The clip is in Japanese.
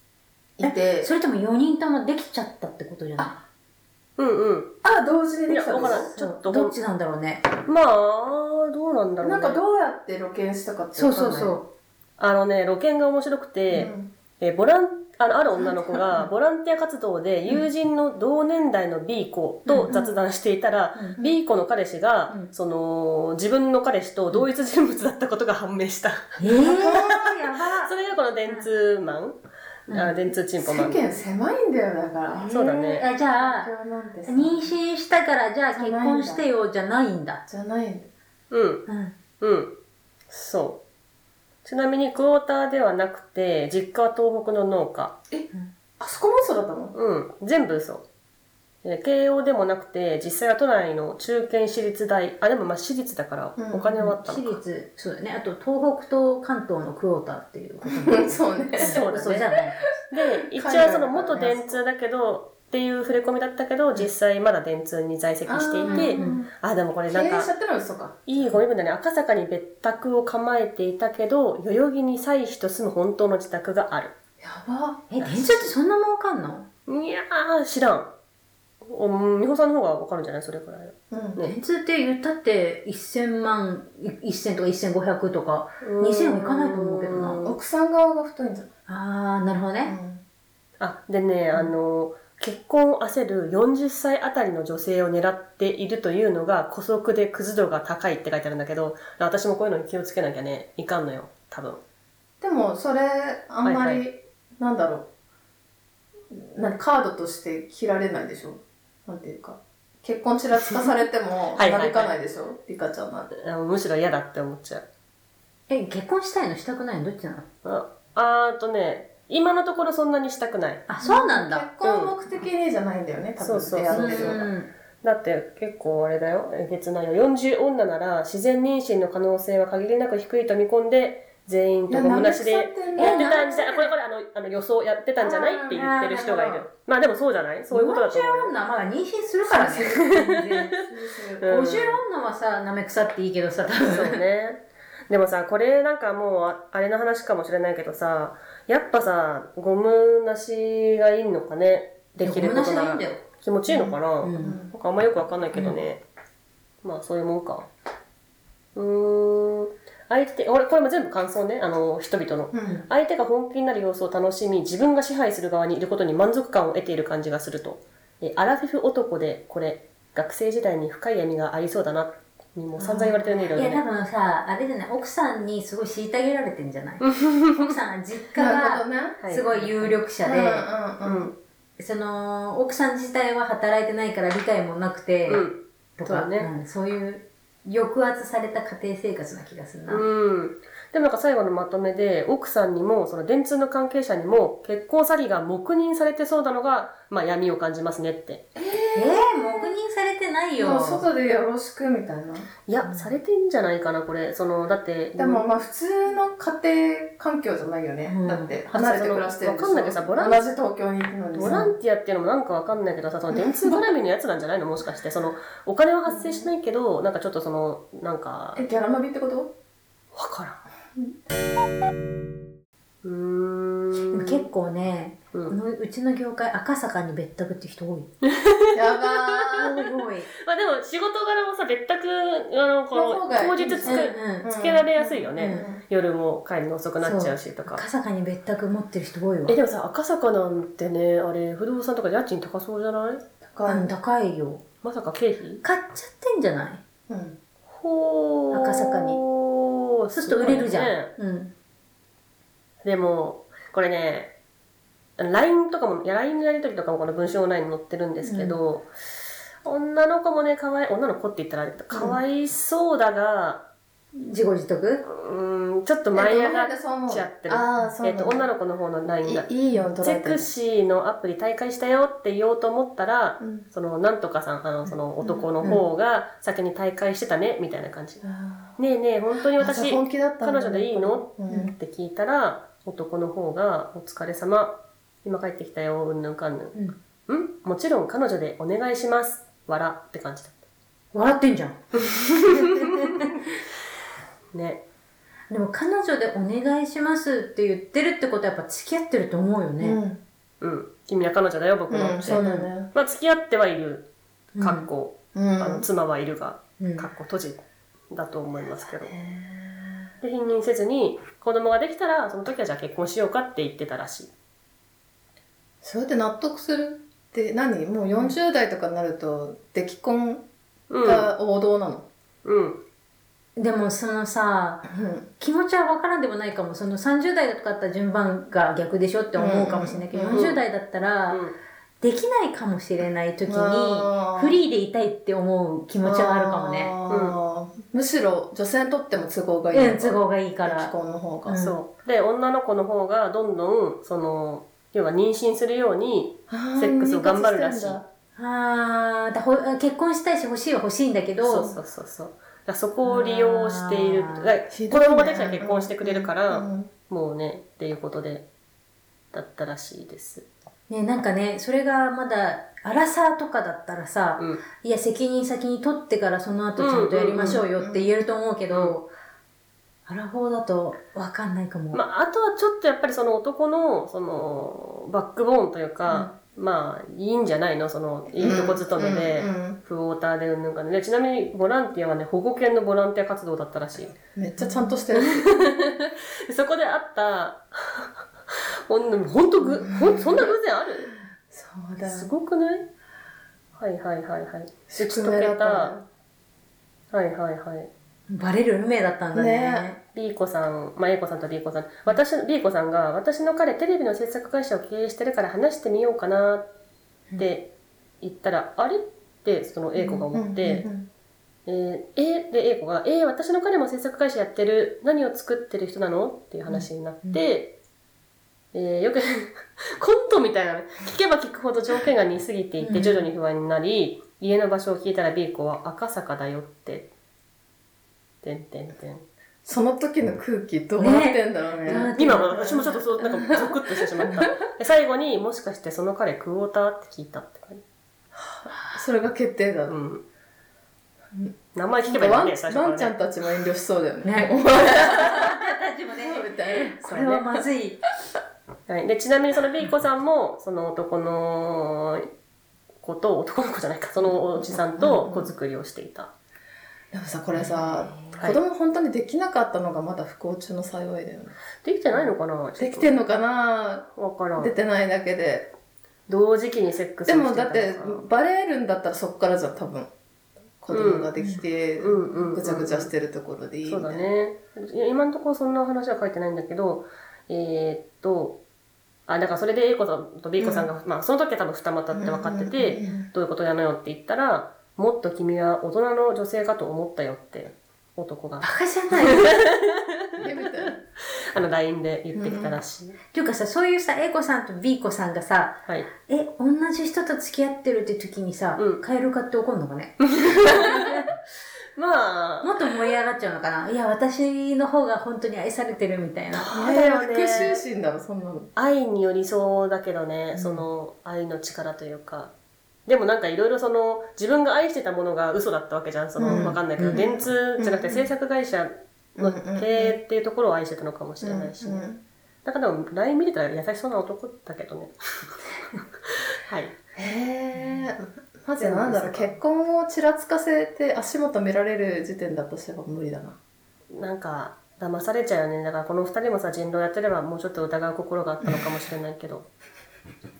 いてそれとも4人ともできちゃったってことじゃなうんあ同時にうん。いでや、きたわんでからすん。ちょっいとほどんっ、ちなんだろうね。まあ、どうなんだろうなね。んかどうやって露見したかってそわうかんそうないそあのね、露見が面白くうて、んえーボランあのある女の子がボランティア活動で友人の同年代の B 子と雑談していたら、う。うん B 子の彼氏が、うんその自分の彼氏と同一人物だったことが判明した、 えー、やばそれがこの電通マン、うんあ電通チンポマ世ン間狭いんだよだ からそうだねあじゃあ、東京なんてさ妊娠したからじゃあ結婚してよじゃないんだ。じゃないうんうん。うんそうちなみにクォーターではなくて実家は東北の農家あそこもそうだったのうん全部嘘えー慶応でもなくて実際は都内の中堅私立大あでもまあ私立だからうんお金はあったの私か、立、そうだね。あと東北と関東のクォーターっていうことうんそう ねそうだね嘘じゃない。で一応その元電通だけどっていう触れ込みだったけど実際まだ電通に在籍していてうんうんあでもこれ経なん営者かってのは嘘かいいご身分だね赤坂に別宅を構えていたけど代々木に妻子と住む本当の自宅があるやばえ、電車ってそんな儲かんのいやー知らんお美穂さんの方がわかるんじゃないそれくらいうんね電通って言ったって1000万、い1000とか1500とか。2000はいかないと思うけどなうん奥さん側が太いんじゃあー、なるほどないね。あでねあの結婚を焦る40歳あたりの女性を狙っているというのが姑息でクズ度が高いって書いてあるんだけど私もこういうのに気をつけなきゃねいかんのよ多分でもそれあんまはいはりなんだろうなんかカードとして切られないでしょなんていうか結婚ちらつかされてもはいはいはいなびかないでしょリカちゃんなんてあむしろ嫌だって思っちゃうえ、結婚したいのしたくないのどっちなのああーとね今のところそんなにしたくないあ、そうなんだ。結婚を目的にじゃないんだよね多そう分そう出う会んってるのがだって結構あれだよえげつないよ40女なら自然妊娠の可能性は限りなく低いと見込んで全員いとやごむなしでなやびっかてされてんだたんじゃないこれこれあのあの予想やってたんじゃないって言ってる人がいあーなるるまあでもそうじゃないそういうことだと思うよ40女はまだ妊娠する からね。うん50女はさ、なめくさっていいけどさ、多そう分。ね。でもさ、これなんかもうあ、あれの話かもしれないけどさ、やっぱさ、ゴムなしがいいのかね、できるいこやと同じなでいいんらだ。よ。気持ちいいのかな、ううんんなんかあんまよくわかんないけどね。まあ、そういうもんか。うーん。相手、俺、これも全部感想ね、あの、人々の。うん相手が本気になる様子を楽しみ、自分が支配する側にいることに満足感を得ている感じがすると。えアラフィフ男で、これ、学生時代に深い闇がありそうだな、にも散々言われてるね、いろいいろやね多。分さあれじゃない奥さんにすごい虐げられてんじゃない奥さんは実家なるほどがねはいすごい有力者うんで、うんうんその奥さん自体は働いてないから理解もなくて、うんとそうかだねんそういう抑圧された家庭生活な気がするな、うん、でもなんか最後のまとめで奥さんにもその電通の関係者にも結婚詐欺が黙認されてそうなのが、まあ、闇を感じますねってえー、黙認されてないよ。もう外でよろしくみたいな。いや、されてんじゃないかな、これ。その、だって、でもまあ普通の家庭環境じゃないよね。うんだって離れて暮らしてるわかんないけどさボラン同じ東京に行くのにボラさ。ンティアっていうのもなんかわかんないけどさ、その電通絡みのやつなんじゃないのもしかして。その、お金は発生しないけど、なんかちょっとその、なんか、え、ギャラマビってことわからん。うーん。結構ね、う。うんのうちの業界、赤坂に別宅って人多い。やばー。多い。まあでも仕事柄もさ、別宅、あの、この方の、がいい当日つうんく、うん。つけられやすいようね。ん夜も帰るの遅くなっちゃうしとか。赤坂に別宅持ってる人多いわえ、。でもさ、赤坂なんてね、あれ、不動産とか家賃高そうじゃない高いうん高いよ。まさか経費買っちゃってんじゃないうん。ほ赤坂ににそうすると売れるじゃん。ね、うん。でも、これね、LINE とかも、いや、LINE のやりとりとかもこの文章オンラインに載ってるんですけど、女の子もね、可愛い、女の子って言ったらあれだけど、可愛いそうだが、自業自得うーん、ちょっと舞い上がっちゃってる。ああ、そうえっと、女の子の方の LINE が、いいいよ、ドラセクシーのアプリ大会したよって言おうと思ったら、うんその、なんとかさん、あの、その男の方が先に大会してたね、みたいな感じ。あねえねえ、本当にー私、本気だったんだ彼女でいいのううんんって聞いたら、男の方が、お疲れ様、今帰ってきたよ、うんぬんかんぬん。うん、もちろん彼女でお願いします。笑って感じだっ笑ってんじゃん。た。ね。でも彼女でお願いしますって言ってるってことはやっぱ付き合ってると思うよね。うん。君は彼女だよ、僕のっうん、て。そうだね。まあ、付き合ってはいる。うんかっこ、うあの、ん。妻はいるが、うんかっこ閉じだと思いますけど。で、否認せずに、子供ができたら、その時はじゃあ結婚しようかって言ってたらしい。それって納得するって何もう40代とかになると、出来婚うん。が王道なの。うん。でもそのさ、うん。気持ちは分からんでもないかも。その30代とかだったら順番が逆でしょって思うかもしれないけど、うんうん40代だったら、できないかもしれない時に、あーフリーでいたいって思う気持ちはあるかもね。ね。むしろ女性にとっても都合がいいのか。うん、都合がいいか既ら。婚の方が。うんそう。で、女の子の方がどんどん、その、要は妊娠するように、セックスを頑張るらしいあーだほ結婚したいし欲しいは欲しいんだけど、そうそうそうそう。だからそこを利用している。あーだから子供ができたら結婚してくれるから、もうね、っていうことで、だったらしいです。ね、なんかね、それがまだ、アラサーとかだったらさ、うんいや、責任先に取ってからその後ちゃんとやりましょうよって言えると思うけど、アラフォーだとわかんないかも。まあ、あとはちょっとやっぱりその男の、その、バックボーンというか、まあ、いいんじゃないのその、いいとこ勤めで、うんうんフォーターでうんぬんかね。でちなみに、ボランティアはね、保護犬のボランティア活動だったらしい。めっちゃちゃんとしてる。でそこで会った、 ほんほんとぐ、ほんそんな偶然あるそうだよ。すごくないはいはいはいはい。打ち宿解命け、だったたはいはいはい。バレる運命だったんだね。ねリーコさん、まあ、A 子さんとリーコさん。私、リーコさんが、私の彼、テレビの制作会社を経営してるから話してみようかなって言ったら、あれって、その A 子が思って、うんうんえー、A で A 子が「えー、私の彼も制作会社やってる何を作ってる人なの?」っていう話になって、えーよく コントみたいな聞けば聞くほど条件が似すぎていて徐々に不安になり、家の場所を聞いたら B 子は「赤坂だよ」って。てんてんてんその時の空気どうなってんだろうね。ね今も私もちょっとそうなんかゾクッとしてしま ったで最後にもしかしてその彼クオーターって聞いたって感じそれが決定だうろう。ん名前聞けばいいんだワンね最初かワらンちゃねんたちも遠慮しそうだよね。ねお前たちもねみたいな。これはまずい。はい、でちなみにそのビーコさんもその男の子と男の子じゃないかそのおじさんと子作りをしていた、でもさ、これさ、はい子供本当にできなかったのがまだ不幸中の幸いだよね。できてないのかなできてんののかなわから出んてないだけで。同時期にセックスをでしていもただのっかなて、バレるんだったらそっからじゃん、多分。子供ができて、うんうんうんぐちゃぐちゃしてるところでいいみそたういな。だねいや今のところそんな話は書いてないんだけどえーっとあだからそれで A 子さんと B 子さんが、まあ、その時は多分二股って分かってて、うんうんうんうんどういうことなのよって言ったらもっと君は大人の女性かと思ったよって男がバ。カじゃない。えみたいな。あの、LINE で言ってきたらしい。というかさ、そういうさ、A 子さんと B 子さんがさ、はい。え、同じ人と付き合ってるって時にさ、うんカエル化って怒るのかねまあ、もっと盛り上がっちゃうのかないや、私の方が本当に愛されてるみたいな。ああれれははね復讐心だろ、そんなの。愛によりそうだけどね、うんその愛の力というか。でもなんかいろいろその自分が愛してたものが嘘だったわけじゃん。その、うんわかんないけど、うん電通じゃなくて制作会社のうんうんうん経営っていうところを愛してたのかもしれないしね。うんなんかでも LINE 見てたら優しそうな男だけどね。 はい。へえ。マじゃあなんだろう、結婚をちらつかせて足元見られる時点だとしては無理 だな。なんか騙されちゃうよねだからこの二人もさ人狼やってればもうちょっと疑う心があったのかもしれないけど